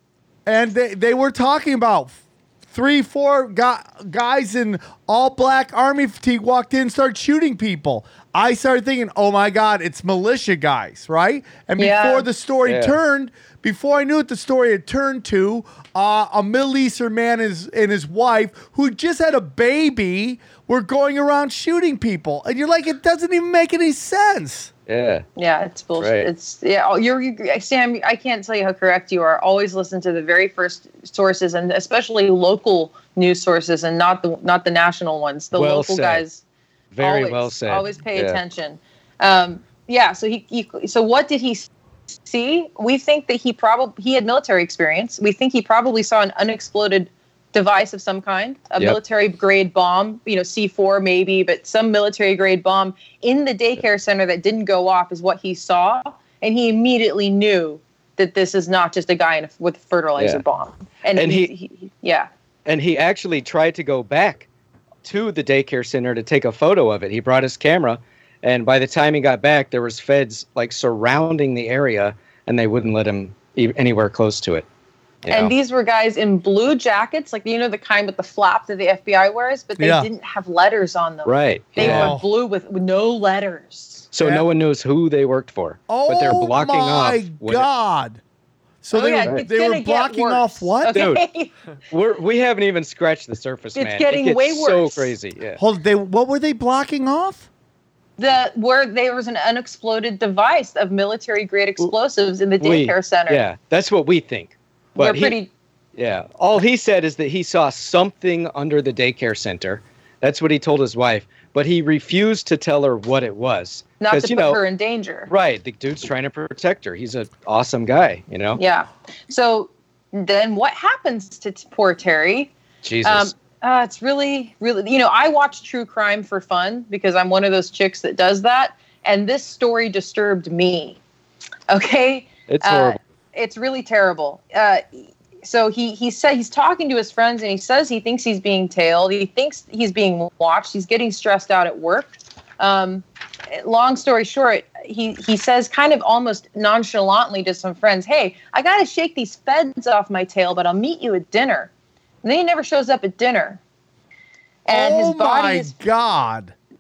and they, they were talking about three, four gu- guys in all black army fatigue walked in, and started shooting people. I started thinking, oh my God, it's militia guys, right? And Yeah. before the story Yeah. turned, before I knew what the story had turned to, uh, a Middle Eastern man and his, and his wife who just had a baby were going around shooting people. And you're like, it doesn't even make any sense. Yeah. Yeah, it's bullshit. Right. It's yeah. oh, You're, you Sam. I can't tell you how correct you are. Always listen to the very first sources, and especially local news sources, and not the not the national ones. The Well local said. guys. Very always, well said. Always pay Yeah. attention. Um, yeah. So he, he. So what did he see? We think that he probably he had military experience. We think he probably saw an unexploded device of some kind, a Yep. military grade bomb, you know, C4 maybe, but some military grade bomb in the daycare center that didn't go off is what he saw. And he immediately knew that this is not just a guy in a, with a fertilizer Yeah. bomb. And, And he, he- he- yeah. And he actually tried to go back to the daycare center to take a photo of it. He brought his camera, and by the time he got back, there was feds like surrounding the area, and they wouldn't let him e- anywhere close to it. you And know? these were guys in blue jackets, like you know the kind with the flap that the FBI wears, but they Yeah. didn't have letters on them. right. They yeah. were blue with, with no letters. So Yeah. no one knows who they worked for, Oh but they're oh blocking my off. what- God. So oh they, yeah. were, they were blocking off what? Okay. We're, we haven't even scratched the surface, It's man. getting it gets way So crazy. Yeah. Hold they what were they blocking off? the where there was an unexploded device of military grade explosives in the We- daycare center. Yeah, that's what we think. we're But he, pretty. yeah, all he said is that he saw something under the daycare center. That's what he told his wife, but he refused to tell her what it was. Not to 'Cause, put you know, her in danger. Right, the dude's trying to protect her. He's an awesome guy, you know. Yeah. So then what happens to t- poor Terry? Jesus. Um, uh, it's really, really, you know, I watch true crime for fun because I'm one of those chicks that does that. And this story disturbed me. Okay. it's Uh, horrible. it's really terrible. Uh, so he he said he's talking to his friends and he says he thinks he's being tailed. He thinks he's being watched. He's getting stressed out at work. Um, long story short, he he says kind of almost nonchalantly to some friends, "Hey, I got to shake these feds off my tail, but I'll meet you at dinner." And then he never shows up at dinner. And oh his body my is God.